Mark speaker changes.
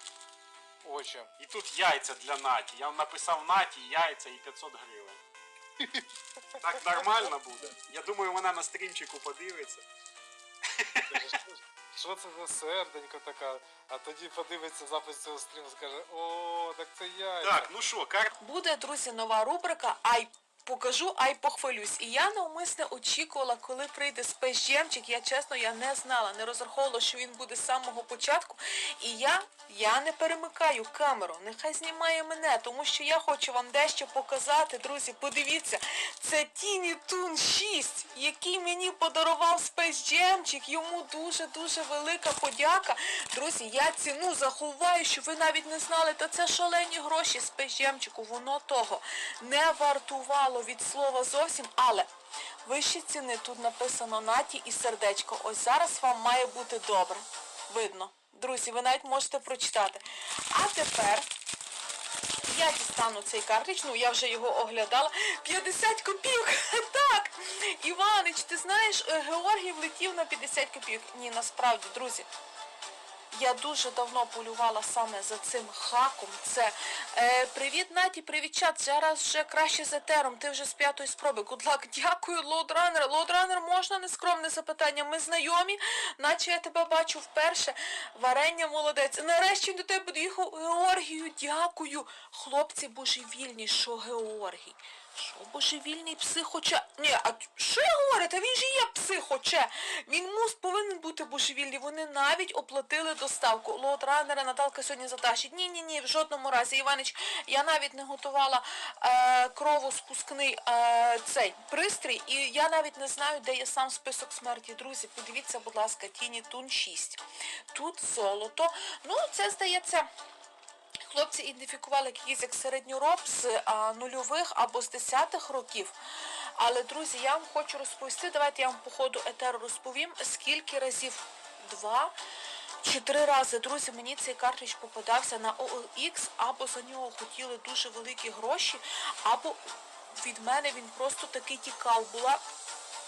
Speaker 1: очі.
Speaker 2: І тут яйця для Наті. Я написав Наті, яйця і 500 гривень. Так нормально буде. Я думаю, вона на стрімчику подивиться.
Speaker 1: «Що- це за серденько така? А тоді подивиться запис цього стріму, скаже, о, так це я.
Speaker 2: Так, ну що, кар...
Speaker 3: Буде, друзі, нова рубрика Ай покажу, ай похвалюсь. І я навмисне очікувала, коли прийде спецжемчик. Я чесно, я не знала, не розраховувала, що він буде з самого початку. І я, я не перемикаю камеру. Нехай знімає мене, тому що я хочу вам дещо показати, друзі. Подивіться, це Тіні Тун 6, який мені подарував спецжемчик. Йому дуже дуже велика подяка. Друзі, я ціну заховаю, що ви навіть не знали, та це шалені гроші спецжемчику. Воно того не вартувало від слова зовсім, але вище ціни тут написано Наті і сердечко. Ось зараз вам має бути добре. Видно. Друзі, ви навіть можете прочитати. А тепер я дістану цей картридж, ну я вже його оглядала. 50 копійок. Так. Іванич, ти знаєш, е, Георгій влетів на 50 копійок. Ні, насправді, друзі. Я дуже давно полювала саме за цим хаком. Це е, привіт, Наті, привіт, чат. Зараз вже краще з етером. Ти вже з п'ятої спроби. Гудлак, дякую, лоудранер. Лоудранер, можна нескромне запитання? Ми знайомі, наче я тебе бачу вперше. Варення молодець. Нарешті до тебе доїхав Георгію. Дякую. Хлопці божевільні, що Георгій? Що божевільний психоче? Ні, а що я говорю? Та він же є психоче. Він мус повинен бути божевільний. Вони навіть оплатили доставку. Лоудранера Наталка сьогодні затащить. Ні, ні, ні, в жодному разі. Іванич, я навіть не готувала е, кровоспускний е, цей пристрій, і я навіть не знаю, де є сам список смерті. Друзі, подивіться, будь ласка, Тіні Тун 6. Тут золото. Ну, це здається. Хлопці ідентифікували якийсь як середньороб з нульових або з десятих років. Але, друзі, я вам хочу розповісти, давайте я вам по ходу етеру розповім, скільки разів два чи три рази, друзі, мені цей картридж попадався на OLX, або за нього хотіли дуже великі гроші, або від мене він просто таки тікав. Була